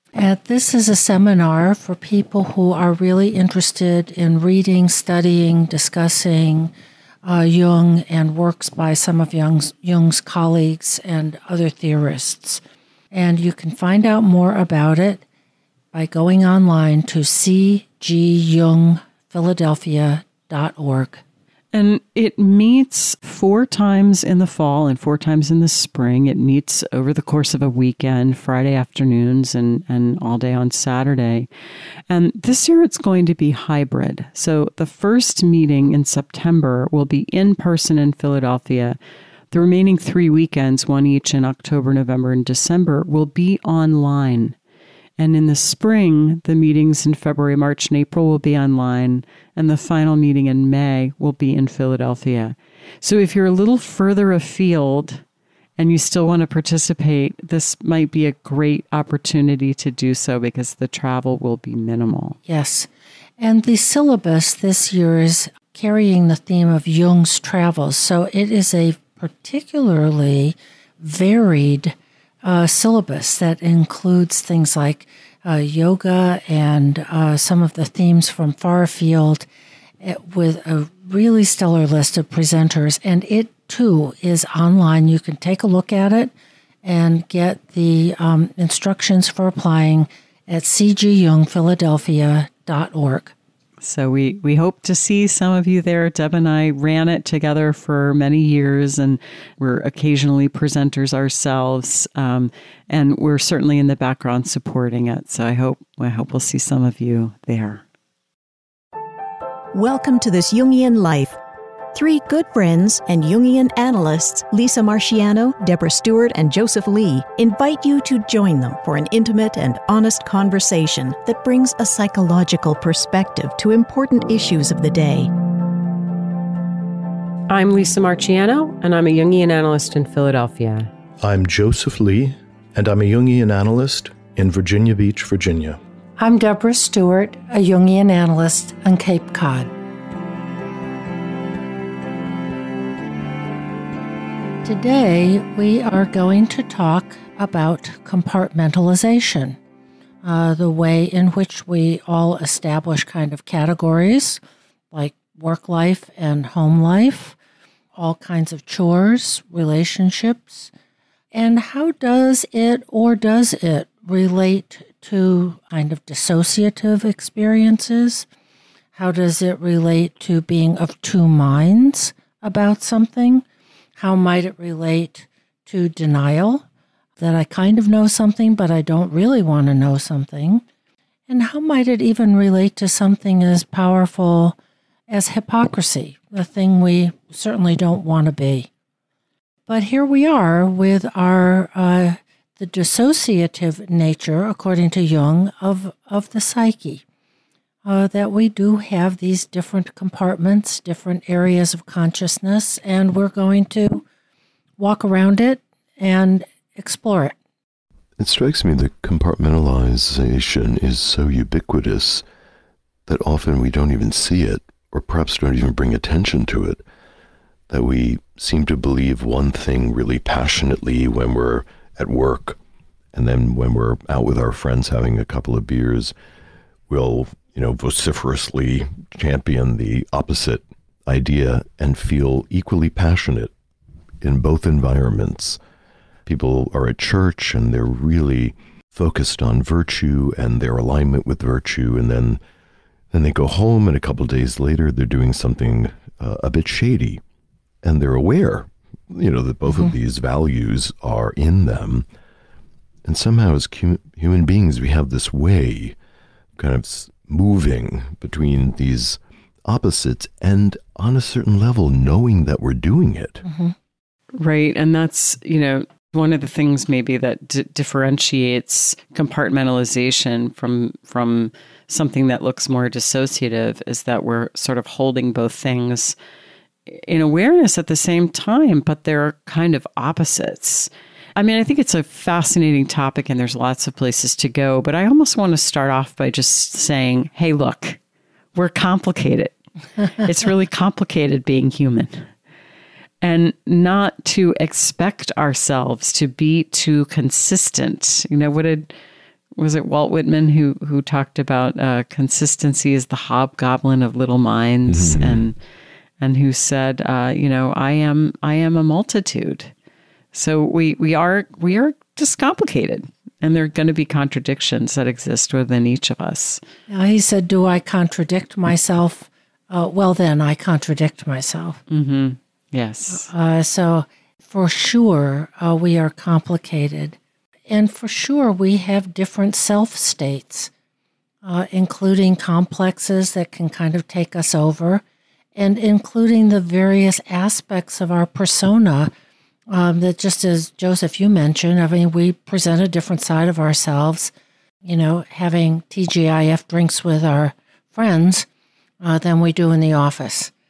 Uh, this is a seminar for people who are really interested in reading, studying, discussing uh, Jung and works by some of Jung's, Jung's colleagues and other theorists. And you can find out more about it by going online to cgjungphiladelphia.org. And it meets four times in the fall and four times in the spring. It meets over the course of a weekend, Friday afternoons and, and all day on Saturday. And this year it's going to be hybrid. So the first meeting in September will be in person in Philadelphia. The remaining three weekends, one each in October, November, and December, will be online. And in the spring, the meetings in February, March, and April will be online, and the final meeting in May will be in Philadelphia. So if you're a little further afield and you still want to participate, this might be a great opportunity to do so because the travel will be minimal. Yes. And the syllabus this year is carrying the theme of Jung's travels. So it is a particularly varied uh, syllabus that includes things like uh, yoga and uh, some of the themes from far afield eh, with a really stellar list of presenters. And it too is online. You can take a look at it and get the um, instructions for applying at cgjungphiladelphia.org. So we, we hope to see some of you there. Deb and I ran it together for many years, and we're occasionally presenters ourselves. Um, and we're certainly in the background supporting it. So I hope I hope we'll see some of you there. Welcome to this Jungian life Three good friends and Jungian analysts, Lisa Marciano, Deborah Stewart, and Joseph Lee, invite you to join them for an intimate and honest conversation that brings a psychological perspective to important issues of the day. I'm Lisa Marciano, and I'm a Jungian analyst in Philadelphia. I'm Joseph Lee, and I'm a Jungian analyst in Virginia Beach, Virginia. I'm Deborah Stewart, a Jungian analyst on Cape Cod. Today, we are going to talk about compartmentalization, uh, the way in which we all establish kind of categories like work life and home life, all kinds of chores, relationships, and how does it or does it relate to kind of dissociative experiences? How does it relate to being of two minds about something? How might it relate to denial that I kind of know something, but I don't really want to know something? And how might it even relate to something as powerful as hypocrisy, the thing we certainly don't want to be? But here we are with our uh, the dissociative nature, according to Jung, of, of the psyche uh, that we do have these different compartments, different areas of consciousness, and we're going to walk around it and explore it. It strikes me that compartmentalization is so ubiquitous that often we don't even see it, or perhaps don't even bring attention to it. That we seem to believe one thing really passionately when we're at work, and then when we're out with our friends having a couple of beers, we'll you know, vociferously champion the opposite idea and feel equally passionate in both environments. People are at church and they're really focused on virtue and their alignment with virtue, and then then they go home, and a couple days later they're doing something uh, a bit shady, and they're aware, you know, that both mm-hmm. of these values are in them, and somehow as human beings we have this way, kind of moving between these opposites and on a certain level knowing that we're doing it. Mm-hmm. Right. And that's, you know, one of the things maybe that d- differentiates compartmentalization from from something that looks more dissociative is that we're sort of holding both things in awareness at the same time, but they're kind of opposites. I mean, I think it's a fascinating topic and there's lots of places to go, but I almost want to start off by just saying, hey, look, we're complicated. it's really complicated being human. And not to expect ourselves to be too consistent. You know, what did was it Walt Whitman who who talked about uh, consistency is the hobgoblin of little minds, mm-hmm. and and who said, uh, you know, I am I am a multitude. So we we are we are just complicated, and there are going to be contradictions that exist within each of us. Now he said, "Do I contradict myself?" Uh, well, then I contradict myself. Mm-hmm. Yes. Uh, so for sure, uh, we are complicated. And for sure, we have different self states, uh, including complexes that can kind of take us over, and including the various aspects of our persona um, that, just as Joseph, you mentioned, I mean, we present a different side of ourselves, you know, having TGIF drinks with our friends uh, than we do in the office.